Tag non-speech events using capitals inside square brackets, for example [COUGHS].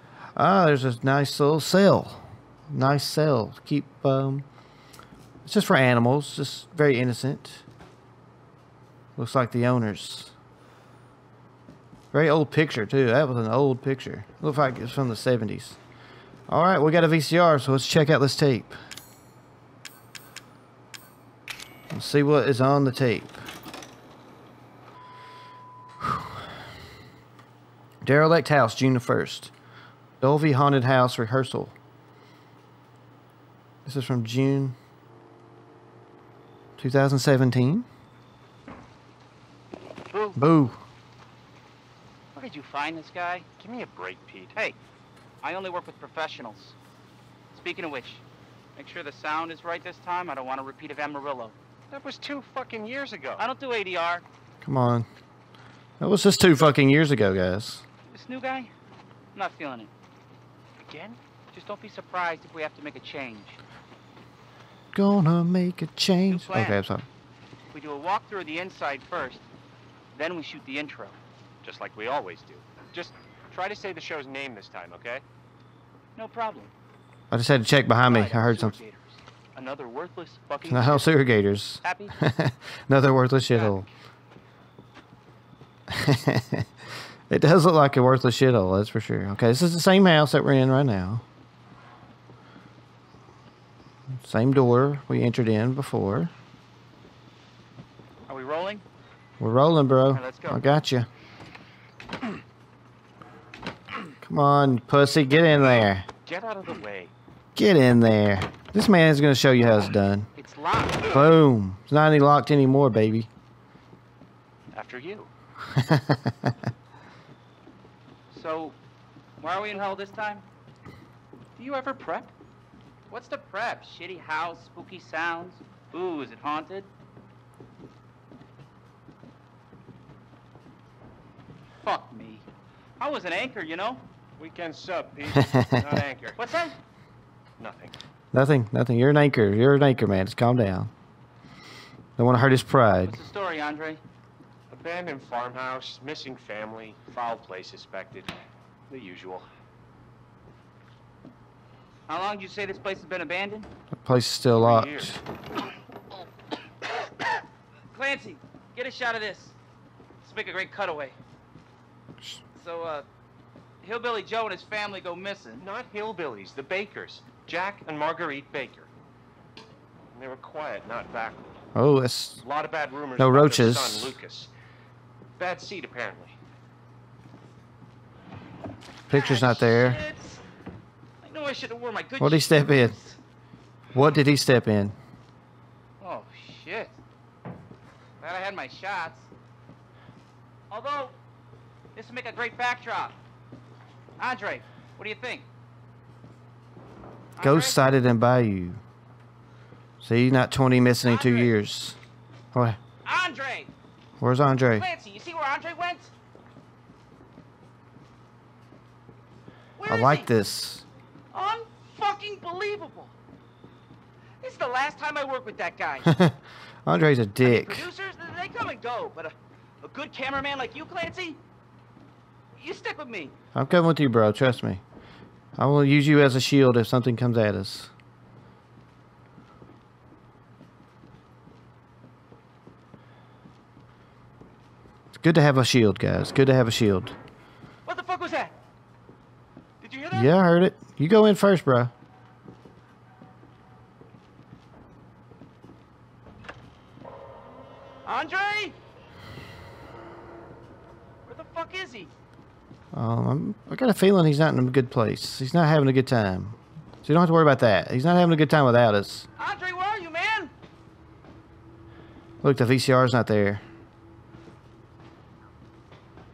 Ah, there's a nice little cell. Nice cell. Keep, um, it's just for animals. Just very innocent. Looks like the owners. Very old picture, too. That was an old picture. Looks like it's from the 70s. Alright, we got a VCR, so let's check out this tape. Let's see what is on the tape. Derelict House, June the 1st. Dulvey Haunted House Rehearsal. This is from June 2017. Boo, Boo. where did you find this guy? Give me a break, Pete. Hey, I only work with professionals. Speaking of which, make sure the sound is right this time. I don't want a repeat of Amarillo. That was two fucking years ago. I don't do ADR. Come on. That was just two fucking years ago, guys. This new guy, I'm not feeling it. Again? Just don't be surprised if we have to make a change. Gonna make a change. plan. Okay, I'm sorry. We do a walkthrough of the inside first, then we shoot the intro. Just like we always do. Just try to say the show's name this time, okay? No problem. I just had to check behind me. I heard sewer something. gators. Another worthless fucking. [LAUGHS] No, shit. sewer gators. Happy? [LAUGHS] Another worthless shithole. [LAUGHS] it does look like a worthless shithole, that's for sure. Okay, this is the same house that we're in right now. Same door we entered in before. Are we rolling? We're rolling, bro. Alright, let's go. I got you. Come on, pussy, get in there. Get out of the way. Get in there. This man is going to show you how it's done. It's locked. Boom. It's not any locked anymore, baby. After you. [LAUGHS] So, why are we in hell this time? Do you ever prep? What's the prep? Shitty house, spooky sounds. Ooh, is it haunted? Fuck me. I was an anchor, you know? Weekend sub, Pete. [LAUGHS] Not anchor. What's that? Nothing. Nothing, nothing. You're an anchor. You're an anchor, man. Just calm down. Don't want to hurt his pride. What's the story, Andre? Abandoned farmhouse, missing family, foul play suspected. The usual. How long did you say this place has been abandoned? The place is still locked. [COUGHS] Clancy, get a shot of this. Let's make a great cutaway. So, uh, Hillbilly Joe and his family go missing. Not hillbillies, the Bakers. Jack and Marguerite Baker. And they were quiet, not backward. Oh, that's A lot of bad rumors No about roaches. son, Lucas. Bad seat, apparently. picture's not there. shit. I know I should have worn my good What'd he step in? What did he step in? Oh, shit. Glad I had my shots. Although, this would make a great backdrop. Andre, what do you think? Andre? Ghost sighted in Bayou. See, not 20 missing in two years. What? Andre! Where's Andre? Clancy, you see where Andre went? Where I like he? this. Unfucking believable. This is the last time I work with that guy. [LAUGHS] Andre's a I mean, dick. producers, they come and go, but a, a good cameraman like you, Clancy, you stick with me. I'm coming with you, bro. Trust me. I will use you as a shield if something comes at us. Good to have a shield, guys. Good to have a shield. What the fuck was that? me? Yeah, I heard it. You go in first, bro. Andre? Where the fuck is he? Um, I'm, I got a feeling he's not in a good place. He's not having a good time. So you don't have to worry about that. He's not having a good time without us. Andre, where are you, man? Look, the VCR's not there.